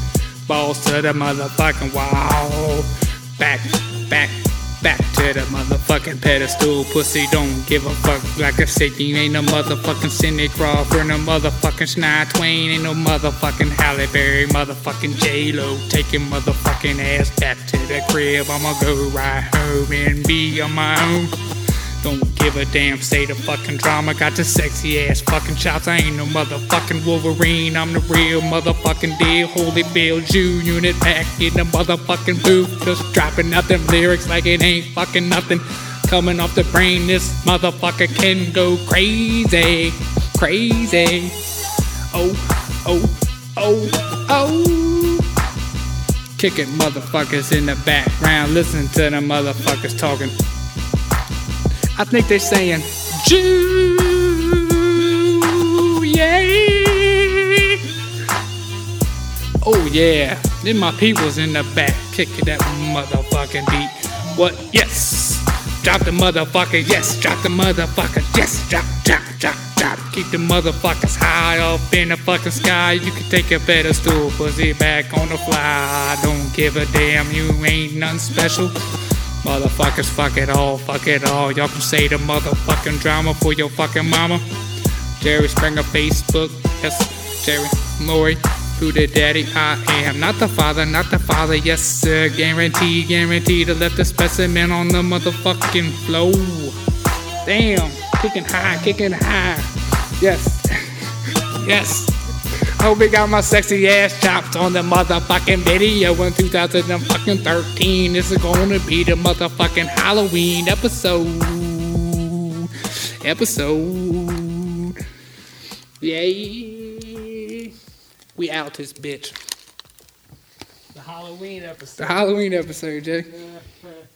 Balls to the motherfucking wall. Back, back, Back to the motherfucking pedestal, pussy don't give a fuck. Like I said, you ain't no motherfucking Cindy Crawford, no motherfucking Snide Twain, ain't no motherfucking Halle Berry, motherfucking J-Lo. Take your motherfucking ass back to the crib, I'ma go right home and be on my own. Don't give a damn, say the fucking drama. Got the sexy ass fucking chops. I ain't no motherfucking Wolverine. I'm the real motherfucking deal. Holy Bill, Jew unit back in the motherfucking booth. Just dropping out them lyrics like it ain't fucking nothing. Coming off the brain, this motherfucker can go crazy. Crazy. Oh, oh, oh, oh kicking motherfuckers in the background. Listen to the motherfuckers talking. I think they're saying, Jew, yeah. Oh, yeah. Then my people's in the back kicking that motherfucking beat. What? Yes. Drop the motherfucker, yes. Drop the motherfucker, yes. Drop, drop, drop, drop. Keep the motherfuckers high up in the fucking sky. You can take a better stool, pussy back on the fly. I don't give a damn, you ain't nothing special. Motherfuckers, fuck it all, fuck it all. Y'all can say the motherfucking drama for your fucking mama. Jerry Springer, Facebook, yes, Jerry Lori, who the daddy I am. Not the father, not the father, yes, sir. Guarantee, guarantee to left the specimen on the motherfucking floor. Damn, kicking high, kicking high. Yes, yes. Hope we got my sexy ass chopped on the motherfucking video in 2013. This is gonna be the motherfucking Halloween episode. Episode. Yay. We out this bitch. The Halloween episode. The Halloween episode, Jay.